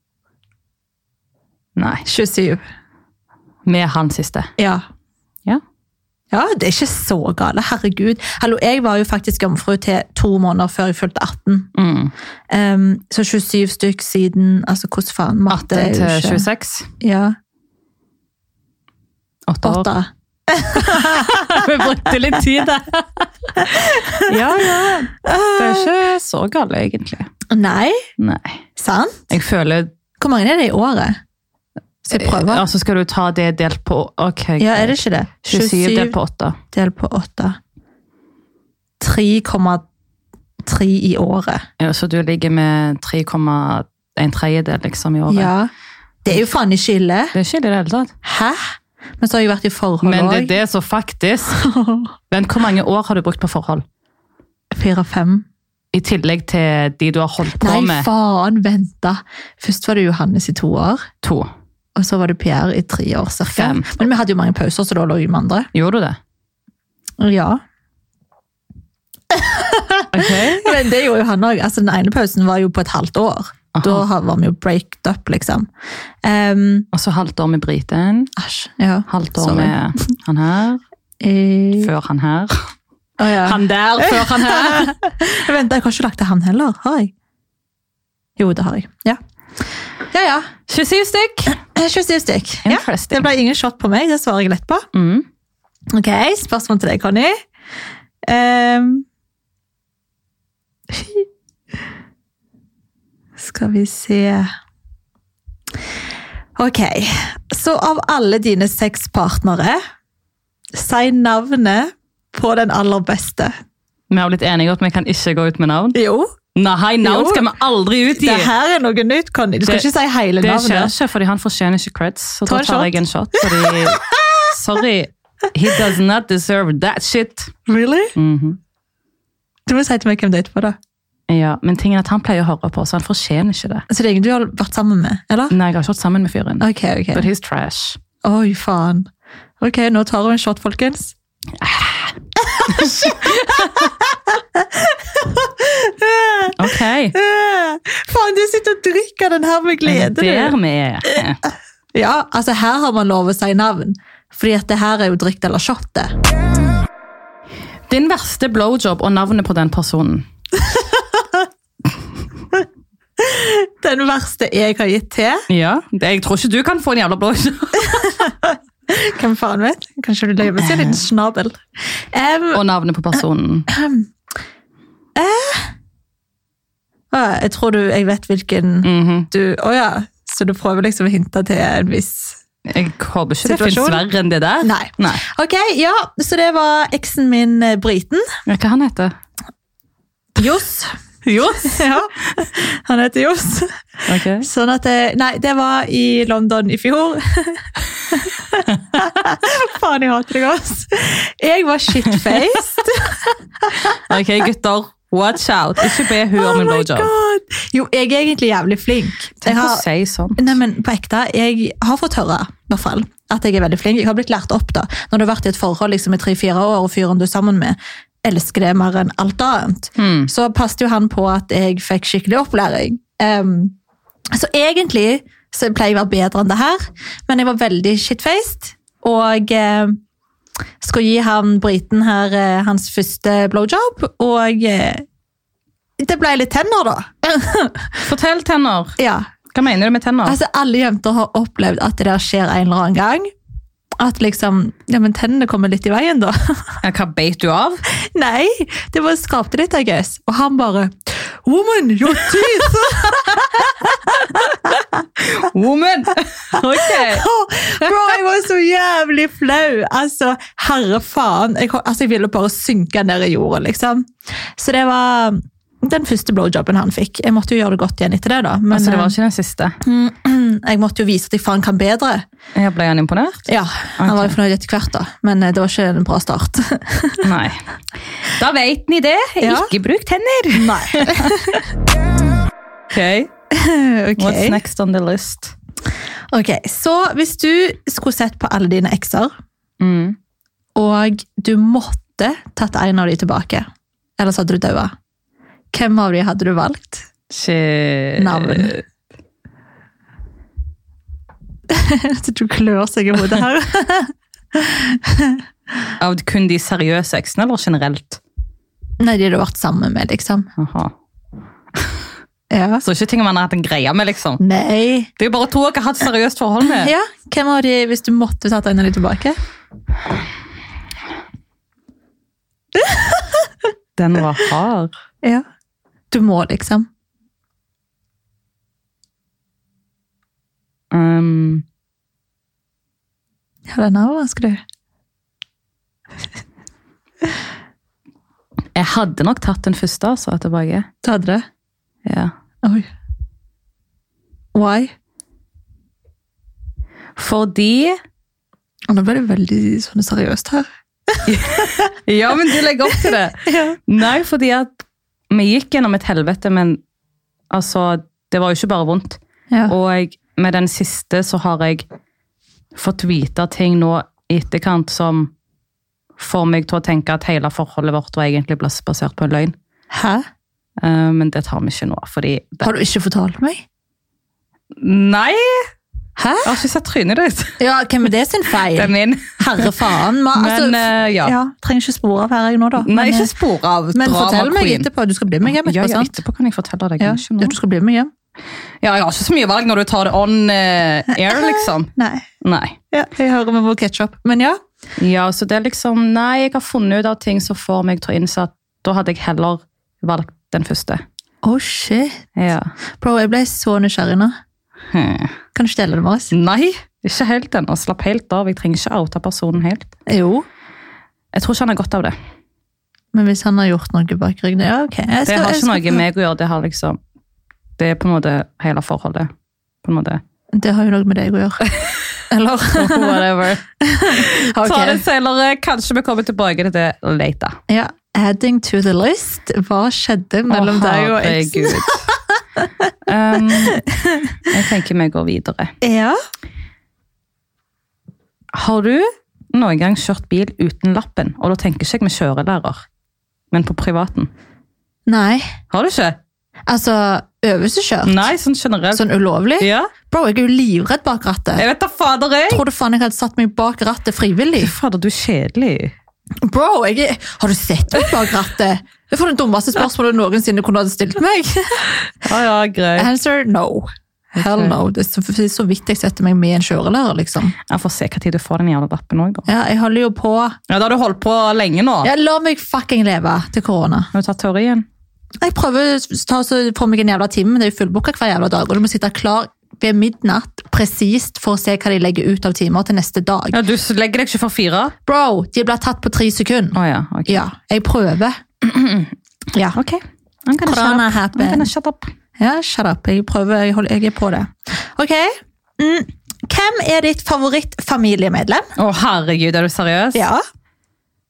Nei. 27. Med han siste. Ja. Ja. Ja, det er ikke så gale. Herregud. Hallo, jeg var jo faktisk jomfru til to måneder før jeg fylte 18. Mm. Em, Ehm, så 27 stykk siden Altså, hvordan faen? Matte 18 er jo til ikke 26. Ja. Åtte år. Åtte. Vi brukte litt tid der. ja, ja. Det er ikke så gale, egentlig. Nei, Nei. sant? Jeg føler Hvor mange er det i året? Skal jeg prøve? Altså, skal du ta det delt på Ok. Ja, er det ikke det? 27 delt på 8. delt på 8. 3,3 i året. Ja, så du ligger med 3,1 tredjedel liksom, i året? Ja. Det er jo faen ikke ille. Det er ikke ille i det hele tatt. Hæ? Men så har jeg vært i forhold Men det er òg. det som faktisk Vent, hvor mange år har du brukt på forhold? Fire-fem. I tillegg til de du har holdt på Nei, med? faen, vent da. Først var det Johannes i to år, To. og så var det Pierre i tre år cirka. Fem. Men vi hadde jo mange pauser, så da lå vi med andre. Gjorde du det? Ja. Ok. Men det gjorde jo han òg. Altså, den ene pausen var jo på et halvt år. Aha. Da har- var vi jo breaked up, liksom. Ehm, Og så halvt år med briten. Æsj. ja. Halvt år Sorry. med han her. Eh, Før han her. å ja. Han der før han her. Vent, jeg har ikke lagt til han heller, har jeg? Jo, det har jeg. Ja, ja. ja. 27 stykk. Eh, 27 stykk. Ja. Det Interesting. ble ingen shot på meg, det svarer jeg lett på. Mm. Ok, spørsmål til deg, Conny. Ehm. Skal vi se Ok, så av alle dine seks partnere, si navnet på den aller beste. Vi har blitt enige om at vi kan ikke gå ut med navn. Jo, Nei, navn Jo. skal vi aldri utgi! det her er noe nytt, Conny. Du skal Det- ikke si hele Det navnet. skjer ikke, fordi han fortjener ikke creds. Så Ta da en tar jeg en shot, fordi Sorry. He does not deserve that shit. Really? Mhm. Du må si til meg hvem du er etterpå, da. Ja, Men tingen er at han pleier å høre på, så han fortjener ikke det. Så det er ingen du har vært sammen med, eller? Nei, jeg har ikke vært sammen med fyren. Ok, ok. But he's trash. Oi, faen. Ok, nå tar vi en shot, folkens. Ok. Øh, faen, du sitter og drikker den her med Det er glede, der du. vi er. Ja, altså her har man lov å si navn. Fordi at det her er jo drikt eller shot, det. Din verste blowjob og navnet på den personen. Den verste jeg har gitt til. Ja, det- Jeg tror ikke du kan få en jævla blowjob. Hvem faen vet? Kanskje du løper seg en liten snabel. Em, Og navnet på personen. å, jeg tror du, jeg vet hvilken Mhm. du Å ja, så du prøver liksom å hinte til en viss Jeg håper ikke det finnes Situasjon? verre enn det der. Nei. Ok, ja, så det var eksen min, eh, briten. Ja, Hva han heter Johs. ja, han heter Johs. Ok. Sånn at det, Nei, det var i London i fjor. Faen, jeg hater deg, ass. Jeg var shitfaced. ok, gutter. Watch out. Ikke be hun Oh om en my blowjob. god. Jo, jeg er egentlig jævlig flink. Jeg Tenk å har, si sånn. nei, men på ekte, jeg har fått høre i hvert fall, at jeg er veldig flink. Jeg har blitt lært opp da, når du har vært i et forhold liksom, i tre-fire år, og fyren du er sammen med elsker det mer enn alt annet. Mm. Så passet jo han på at jeg fikk skikkelig opplæring. Em, så egentlig så pleier jeg å være bedre enn det her, men jeg var veldig shitfaced. Og eh, skulle gi han briten her eh, hans første blowjob, og eh, det ble litt tenner, da. Fortell tenner. Ja. Hva mener du med tenner? Altså, alle jenter har opplevd at det der skjer en eller annen gang. At liksom Ja, men tennene kommer litt i veien, da. Ja, Hva beit du av? Nei, det var skrapte litt, I guess. Og han bare Woman, your teeth! Woman! ok. Bro, jeg var så jævlig flau! Altså, herre faen. Jeg, altså, jeg ville bare synke ned i jorda, liksom. Så det var den første blowjobben han fikk. Jeg måtte jo gjøre det godt igjen etter det, da. Men Altså, det var ikke den siste. eh, jeg måtte jo vise at jeg faen kan bedre. Jeg ble han imponert? Ja, Han var jo fornøyd etter hvert, da, men eh, det var ikke en bra start. Nei. Da vet ni det. Ja. Ikke bruk tenner. Nei. Ok. What's next on the list? Eh, ok, Så hvis du skulle sett på alle dine ekser, Mm. og du måtte tatt en av de tilbake, ellers hadde du daua, hvem av de hadde du valgt? Shit. Navn. Så du klør seg i hodet her. Av kun de seriøse eksene, eller generelt? Nei, de du har vært sammen med, liksom. Aha. Ja. Så ikke ting man har hatt en greie med, liksom. Nei. Det er jo bare to jeg har hatt seriøst forhold med. Ja, hvem av de, hvis du måtte tatt en av de tilbake? Den var hard. Ja. Du må, liksom. Um, Ja, den overrasker du. jeg hadde nok tatt den første, altså, tilbake. Du hadde det? Ja. Oi. Why? Fordi Og nå ble det veldig sånn seriøst her. Ja, men du legger opp til det. Ja. Nei, fordi at vi gikk gjennom et helvete, men altså Det var jo ikke bare vondt. Ja. Og med den siste så har jeg fått vite ting nå i etterkant som får meg til å tenke at hele forholdet vårt var egentlig bas- basert på en løgn. Hæ? Eh, men det tar vi ikke nå, fordi det... Har du ikke fortalt meg? Nei! Hæ? Jeg har ikke sett trynet ditt. Ja, hvem er det sin feil? Det er min. Herre faen. Man, Men altså, eh, ja. eh, ja, trenger ikke spor av her jeg nå, da. Nei, men, eh, ikke spor av men drama fortell meg queen. etterpå. Du skal bli med hjem Ja, etterpå, ja, sant? etterpå kan jeg fortelle deg. Ja. men ikke ja, nå. du skal bli med hjem. Ja, jeg har ikke så mye valg når du tar det on eh, air, liksom. Nei. Nei. Ja, jeg hører med vår ketchup. Men ja. Ja, så det er liksom Nei, jeg har funnet ut av ting som får meg til å innse at da hadde jeg heller valgt den første. Oh shit. Ja. Bro, jeg ble så nysgjerrig nå. Hm. Kan du ikke dele det med oss? Nei, ikke helt ennå. Slapp helt av. Jeg trenger ikke oute personen helt. Jo. Jeg tror ikke han har godt av det. Men hvis han har gjort noe bak ryggen Ja, ok. Jeg Det skal- har jeg ikke skal- noe med meg å gjøre. Det har liksom Det er på en måte hele forholdet. På en måte. Det har jo noe med deg å gjøre. Eller? Whatever. Ok. Ta det senere. Kanskje vi kommer tilbake til det later. Ja. Adding to the list. Hva skjedde mellom Å, deg og eksen? herregud. Um, jeg tenker vi går videre. Ja. Har du noen gang kjørt bil uten lappen? Og da tenker ikke jeg med kjørelærer, men på privaten. Nei. Har du ikke? Altså, øvelseskjørt? Nei, sånn eh? generelt. Sånn ulovlig? Ja, Bro, jeg er jo livredd bak rattet. jeg vet da fader jeg! Tror du faen jeg hadde satt meg bak rattet frivillig? Fader, du er kjedelig. Bro, jeg er... Har du sett meg bak rattet? Det var det dummeste spørsmålet du noensinne kunne ha stilt meg. Ja, ja, greit. Answer no. Hell Ok. no. Det er så, det er så vidt jeg setter meg med en kjørelærer, liksom. Jeg får se hva tid du får den jævla lappen òg, da. Ja, jeg holder jo på. Ja, Da har du holdt på lenge nå. Ja, la meg fucking leve til korona. Har du tatt teorien? Jeg prøver å ta, så, få meg en jævla time, men det er jo fullbooka hver jævla dag, og du må sitte klar ved midnatt presist for å se hva de legger ut av timer til neste dag. Ja, Du s- legger deg ikke for fire? Bro, de blir tatt på tre Å sekunder. ja. Ok. Ja, jeg prøver. Ja. Ok. I'm gonna shut Corona up. I'm happen. gonna shut up. Ja, shut up. Jeg prøver. Jeg, holder, jeg er på det. Ok. Mm. Hvem er ditt favorittfamiliemedlem? Å, herregud, er du seriøs? Ja.